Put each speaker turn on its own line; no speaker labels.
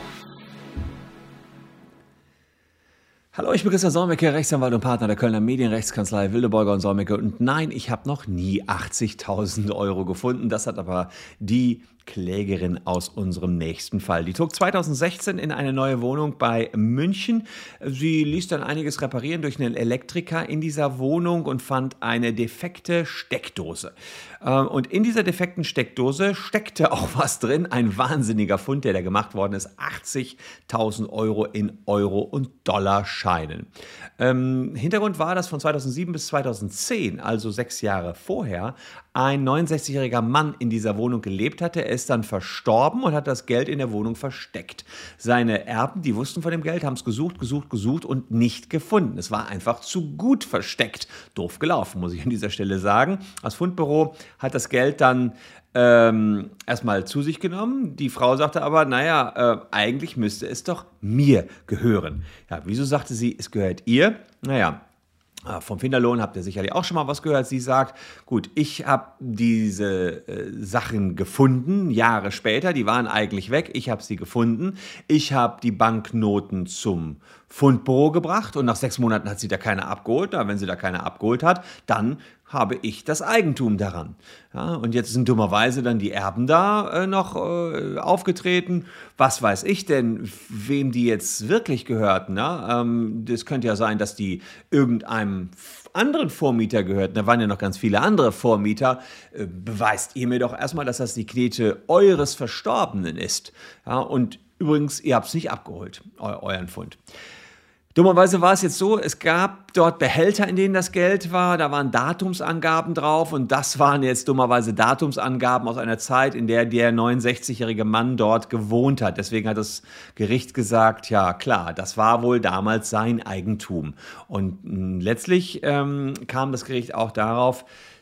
Hallo, ich bin Christian Solmecke, Rechtsanwalt und Partner der Kölner Medienrechtskanzlei Wildeborger und Solmecke. Und nein, ich habe noch nie 80.000 Euro gefunden. Das hat aber die Klägerin aus unserem nächsten Fall. Die zog 2016 in eine neue Wohnung bei München. Sie ließ dann einiges reparieren durch einen Elektriker in dieser Wohnung und fand eine defekte Steckdose. Ähm, und in dieser defekten Steckdose steckte auch was drin, ein wahnsinniger Fund, der da gemacht worden ist, 80.000 Euro in Euro und Dollarscheinen. Ähm, Hintergrund war, dass von 2007 bis 2010, also sechs Jahre vorher, ein 69-jähriger Mann in dieser Wohnung gelebt hatte. Er ist dann verstorben und hat das Geld in der Wohnung versteckt. Seine Erben, die wussten von dem Geld, haben es gesucht, gesucht, gesucht und nicht gefunden. Es war einfach zu gut versteckt. Doof gelaufen, muss ich an dieser Stelle sagen. Das Fundbüro hat das Geld dann ähm, erstmal zu sich genommen. Die Frau sagte aber, naja, äh, eigentlich müsste es doch mir gehören. Ja, wieso sagte sie, es gehört ihr? Naja, vom Finderlohn habt ihr sicherlich auch schon mal was gehört. Sie sagt, gut, ich habe diese äh, Sachen gefunden, Jahre später, die waren eigentlich weg, ich habe sie gefunden. Ich habe die Banknoten zum Fundbüro gebracht und nach sechs Monaten hat sie da keine abgeholt. Na, wenn sie da keine abgeholt hat, dann habe ich das Eigentum daran. Ja, und jetzt sind dummerweise dann die Erben da äh, noch äh, aufgetreten. Was weiß ich denn, wem die jetzt wirklich gehörten? Ja? Ähm, das könnte ja sein, dass die irgendeinem anderen Vormieter gehörten. Da waren ja noch ganz viele andere Vormieter. Äh, beweist ihr mir doch erstmal, dass das die Knete eures Verstorbenen ist. Ja, und übrigens, ihr habt es nicht abgeholt, eu euren Fund. Dummerweise war es jetzt so, es gab dort Behälter, in denen das Geld war, da waren Datumsangaben drauf und das waren jetzt dummerweise Datumsangaben aus einer Zeit, in der der 69-jährige Mann dort gewohnt hat. Deswegen hat das Gericht gesagt, ja klar, das war wohl damals sein Eigentum. Und hm, letztlich ähm, kam das Gericht auch darauf,